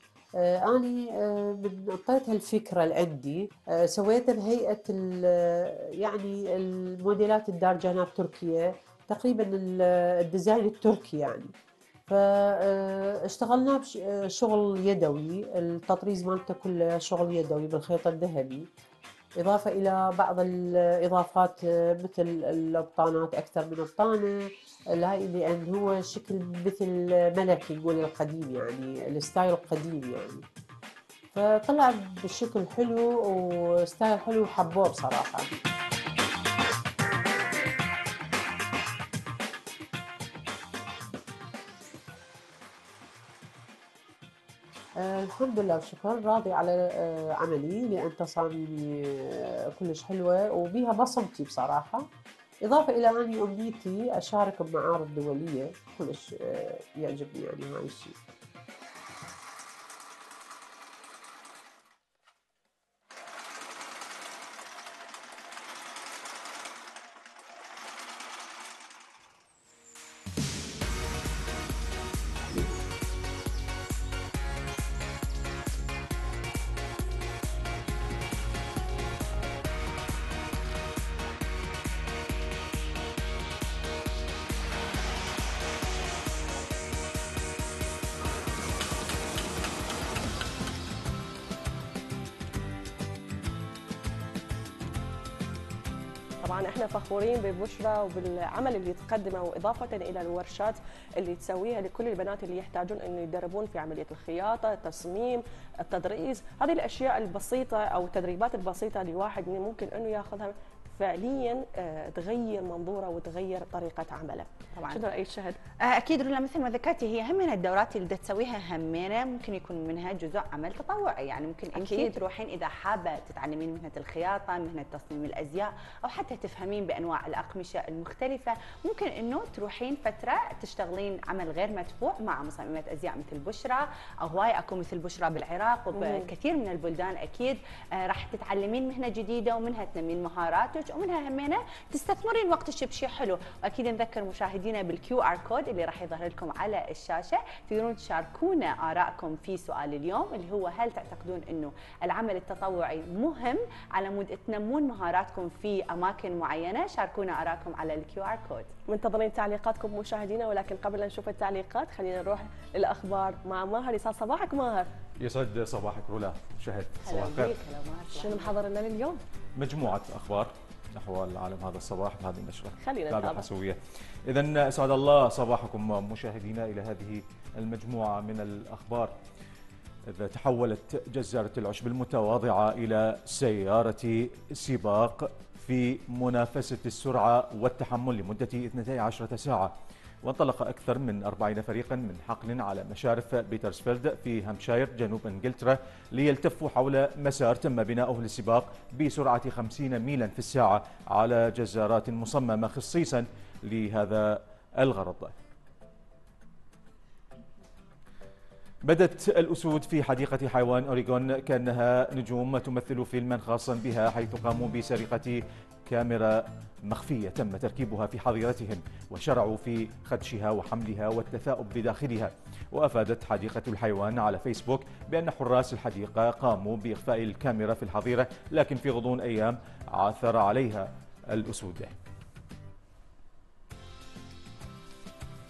آه، آه، من أعطيتها الفكرة اللي عندي آه، سويتها بهيئة يعني الموديلات الدارجانات تركية تقريبا ال- الديزاين التركي يعني. فاشتغلنا بشغل يدوي. التطريز مالته كله شغل يدوي بالخيط الذهبي. إضافة إلى بعض الإضافات مثل البطانات أكثر من بطانة هاي لأن هو شكل مثل ملكي نقول القديم يعني الستايل القديم يعني. فطلع بشكل حلو وستايل حلو وحبوه بصراحة. الحمد لله والشكر راضي على آه، عملي لأن تصاميمي آه، كلش حلوة وبيها بصمتي بصراحة. إضافة إلى أني أمنيتي أشارك بمعارض دولية كلش آه، يعجبني يعني هاي الشيء. طبعا إحنا فخورين ببشرى وبالعمل اللي تقدمه وإضافة إلى الورشات اللي تسويها لكل البنات اللي يحتاجون إنه يدربون في عملية الخياطة، التصميم، التدريس، هذه الأشياء البسيطة أو التدريبات البسيطة اللي واحد ممكن إنه ياخذها فعليا آه، تغير منظوره وتغير طريقة عمله. طبعاً. شنو رايك شهد؟ آه، أكيد رولا مثل ما ذكرتي هي هم من الدورات اللي تسويها همينة ممكن يكون منها جزء عمل تطوعي يعني ممكن انت. تروحين إذا حابة تتعلمين مهنة الخياطة مهنة تصميم الأزياء أو حتى تفهمين بأنواع الأقمشة المختلفة ممكن إنه تروحين فترة تشتغلين عمل غير مدفوع مع مصممات أزياء مثل بشرى أو هواي أكو مثل بشرى بالعراق وبكثير من البلدان أكيد آه، راح تتعلمين مهنة جديدة ومنها تنمين مهاراتك ومنها همينة تستثمرين وقتك بشيء حلو. وأكيد نذكر مشاهدينا بالكيو آر كود اللي راح يظهر لكم على الشاشة. تقدرون تشاركونا آرائكم في سؤال اليوم اللي هو هل تعتقدون إنه العمل التطوعي مهم على مود تنمون مهاراتكم في أماكن معينة؟ شاركونا آرائكم على الكيو آر كود. منتظرين تعليقاتكم مشاهدينا ولكن قبل لا نشوف التعليقات خلينا نروح للأخبار مع ماهر. يسعد صباحك ماهر. يسعد صباحك رولا شهد صباح الخير. شنو محضر لنا لليوم؟ مجموعة أخبار. أحوال العالم هذا الصباح بهذه النشرة. خلينا تابع نتابع. حسوية إذا أسعد الله صباحكم مشاهدينا إلى هذه المجموعة من الأخبار. إذا تحولت جزارة العشب المتواضعة إلى سيارة سباق في منافسة السرعة والتحمل لمدة 12 ساعة. وانطلق أكثر من 40 فريقا من حقل على مشارف بيترسفيلد في هامشاير جنوب إنجلترا ليلتفوا حول مسار تم بناؤه للسباق بسرعة 50 ميلا في الساعة على جزارات مصممة خصيصا لهذا الغرض. بدت الأسود في حديقة حيوان أوريغون كأنها نجوم تمثل فيلما خاصا بها حيث قاموا بسرقة كاميرا مخفية تم تركيبها في حظيرتهم وشرعوا في خدشها وحملها والتثاؤب بداخلها. وأفادت حديقة الحيوان على فيسبوك بأن حراس الحديقة قاموا بإخفاء الكاميرا في الحظيرة لكن في غضون أيام عثر عليها الأسود.